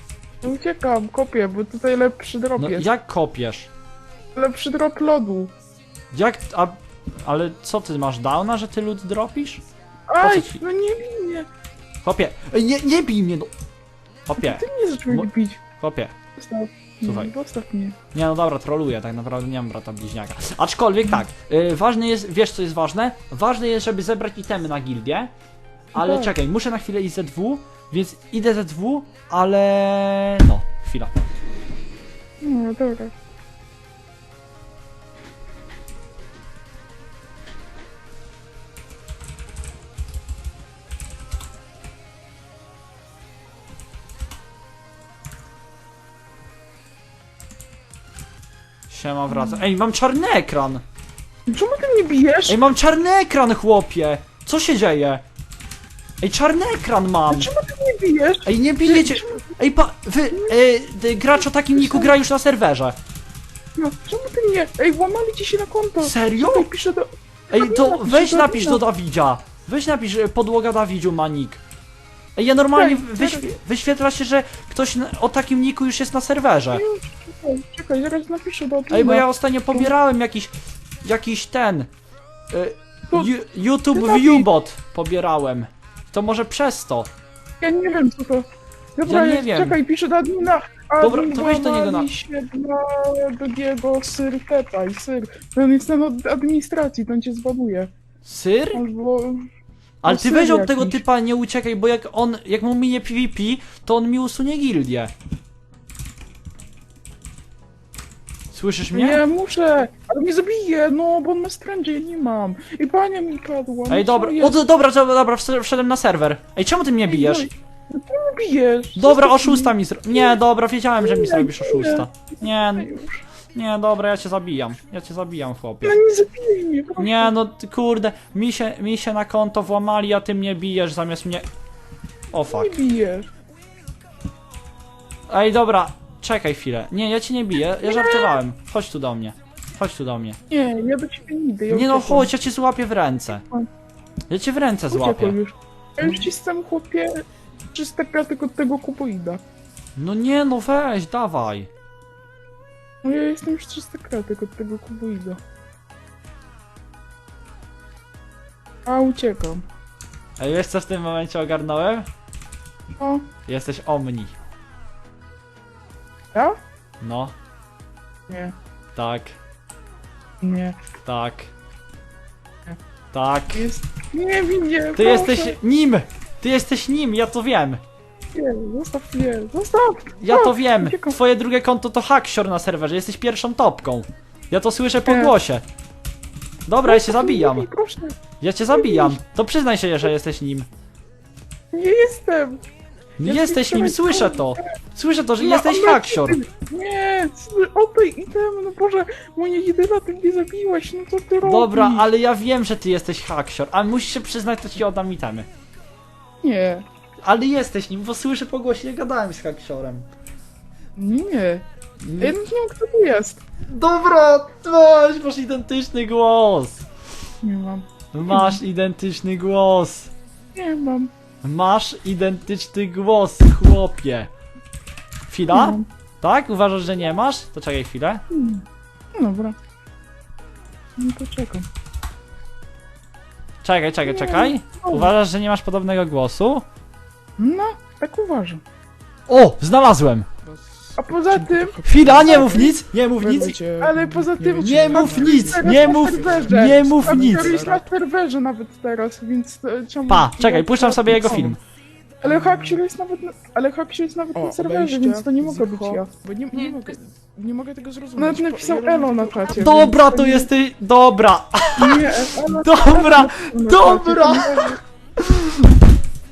No Uciekam, kopię, bo tutaj lepszy drop No jest. jak kopiesz? Lepszy drop lodu. Jak, a... Ale co ty masz downa, że ty lud dropisz? Aj, ci? no nie bij mnie. Chłopie, ej, nie, nie bij mnie, no. Chłopie, Ty mnie zacząłeś Mo- bić. chłopie. Zostaw. Słuchaj. Zostaw mnie. Nie no dobra, troluję, tak naprawdę nie mam brata bliźniaka. Aczkolwiek tak, y, ważne jest, wiesz co jest ważne? Ważne jest, żeby zebrać itemy na gildię, ale Tak. czekaj, muszę na chwilę iść ZW, więc idę ZW, ale... no, chwila. No dobra. Ej, mam czarny ekran! Czemu ty mnie bijesz? Ej, mam czarny ekran, chłopie! Co się dzieje? Ej, czarny ekran mam! Czemu ty mnie bijesz? Ej, nie bijecie! Ej, pa, wy, y, gracz o takim niku gra już na serwerze. No, czemu ty mnie? Ej, łamali ci się na konto. Serio? Tutaj piszę do... Ej, to weź napisz do admina. Dawidzia. Weź napisz podłoga Dawidziu ma nick. Ej, ja normalnie wyświe, wyświetla się, że ktoś o takim niku już jest na serwerze. Czekaj, zaraz napiszę do Ej, bo ja ostatnio pobierałem jakiś, jakiś ten, y, To- Ju- YouTube ty napisz. Viewbot pobierałem. To może przez to. Ja nie wiem co to. Dobra, Ja nie wiem. czekaj, piszę do admina. Dobra, to weź do niego na- dla drugiego syr Pepaj, syr. Ten jest ten od administracji, ten cię zbaduje. Syr? Albo... Ale ty syr weź od tego jakiś. typa nie uciekaj, bo jak on, jak mu minie PvP, to on mi usunie gildię. Słyszysz mnie? Nie, muszę, ale mnie zabije, no, bo on ma stręże, ja nie mam. I pania mi padła. no Ej, dobra, o, do- dobra, dobra, dobra, wszedłem- wszedłem na serwer. Ej, czemu ty mnie bijesz? Ej, No ty mnie bijesz. Dobra, Zostaw oszusta mi zro... Nie, dobra, wiedziałem, że mi zrobisz oszusta. Nie, mnie. Już. nie, dobra, ja cię zabijam. Ja cię zabijam, chłopie. No nie mnie, proszę. Nie, no ty, kurde, mi się, mi się na konto włamali, a ty mnie bijesz zamiast mnie... O fuck. Nie bijesz. Ej, dobra, czekaj chwilę. Nie, ja cię nie biję, ja żartowałem. Chodź tu do mnie. Chodź tu do mnie. Nie, ja do ciebie nie idę. Ja Nie no, uciekam. chodź, ja cię złapię w ręce. Ja cię w ręce złapię. Już. Ja już ci jestem chłopie 300 kratek od tego kuboida. No nie, no weź, dawaj. No ja jestem już 300 kratek od tego kuboida. A uciekam. Ej, wiesz co w tym momencie ogarnąłem? O, Jesteś Omni. No, Nie, tak, nie. tak. Nie. Tak. Jest... Nie, winie, Ty jesteś nim! Ty jesteś nim, ja to wiem. Nie, zostaw mnie, zostaw! Ja to wiem. uciekam. Twoje drugie konto to haksior na serwerze, jesteś pierwszą topką. Ja to słyszę po Nie. głosie. Dobra, ja cię zabijam. Proszę, Ja cię zabijam. To przyznaj się, że jesteś nim. nie jestem! Ja jesteś nim, słyszę to. Słyszę to, że No, jesteś ale- haksior. Nie, oddaj item, no Boże, moja jedyna ty mnie zabiłaś, no co ty robisz? Dobra, ale ja wiem, że ty jesteś haksior, a musisz się przyznać, to ci oddam itemy. Nie, Ale jesteś nim, bo słyszę po głosie, nie gadałem z haksiorem. nie, ja nie wiem kto to jest. Dobra, masz, masz identyczny głos. Nie mam, Masz identyczny głos. nie mam, Masz identyczny głos, chłopie. nie Chwila? mam. Tak? Uważasz, że nie masz? To czekaj chwilę. Hmm. No dobra. No to czekam. Czekaj, czekaj, czekaj. Uważasz, że nie masz podobnego głosu? No, tak uważam. O, znalazłem. A poza tym, Chwila, nie mów nic, nie mów nic. ale poza tym... Nie mów jest nic, nie mów- nie mów nic. jest na serwerze nawet teraz, więc e, czemu... Pa, czekaj, puszczam sobie jego film. Ale Haksior jest nawet na, ale jest nawet na serwerze, więc to nie mogę być ja. Bo nie, nie, mogę, nie mogę tego zrozumieć. Nawet napisał ja Elo na czacie. Dobra, to nie- jesteś... Dobra, Nie, Elo dobra, dobra.